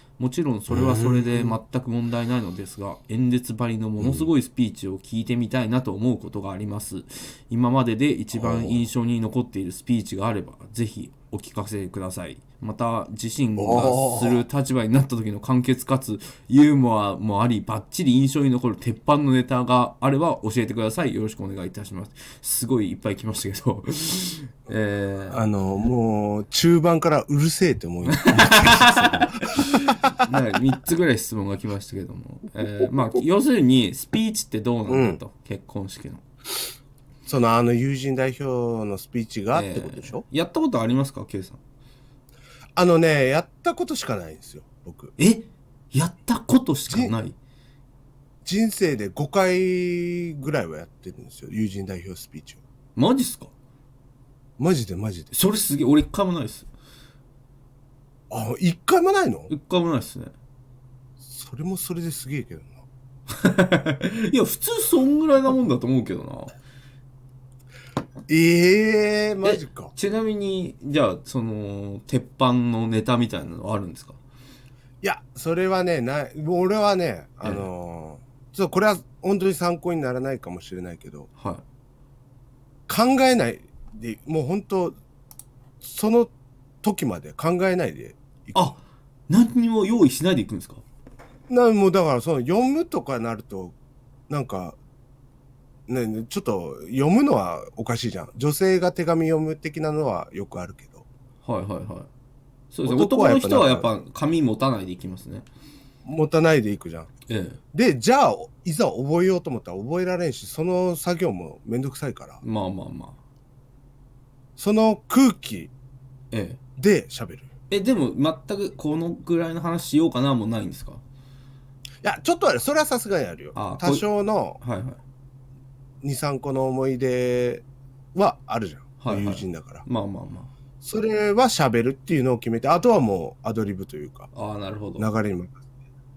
もちろんそれはそれで全く問題ないのですが演説ばりのものすごいスピーチを聞いてみたいなと思うことがあります今までで一番印象に残っているスピーチがあればぜひお聞かせくださいまた自身がする立場になった時の簡潔かつユーモアもありバッチリ印象に残る鉄板のネタがあれば教えてくださいよろしくお願いいたしますすごいいっぱい来ましたけど えあの、もう中盤からうるせえって思います。ー、なんか3つぐらい質問が来ましたけども、えーまあ要するにスピーチってどうなんだと、結婚式のそのあの友人代表のスピーチがってことでしょ、えーやったことありますか ?K さん。あのね、やったことしかないんですよ、僕。えやったことしかない人生で5回ぐらいはやってるんですよ、友人代表スピーチを。マジっすかマジでマジで。それすげえ、俺一回もないっす。あ、一回もないの一回もないっすね。 それもそれですげえけどな。いや、普通そんぐらいなもんだと思うけどな。ええマジか。ちなみに、じゃあ、その、鉄板のネタみたいなのあるんですかいや、それはね、ない、俺はね、あのーちょっとこれは本当に参考にならないかもしれないけど、は考えないで、もう本当、その時まで考えないでい。あ、何にも用意しないでいくんですかなもうだからその読むとかなるとなんかねねちょっと読むのはおかしいじゃん女性が手紙読む的なのはよくあるけどはいはいはい。そうですね。男男はやのっぱ人はやっぱ髪持たないでいきますね。持たないでいくじゃんええ。でじゃあいざ覚えようと思ったら覚えられんしその作業もめんどくさいからまあまあまあ。その空気ええ。で喋るいえ、でも全くこのぐらいの話しようかなもないんですかやちょっとあるそれはさすがにあるよあ多少のはいはい。 23個の思い出はあるじゃん、はいはい友人だからまあまあまそれは喋るっていうのを決めてあとはもうアドリブというかあ。ああ、なるほど。流れに任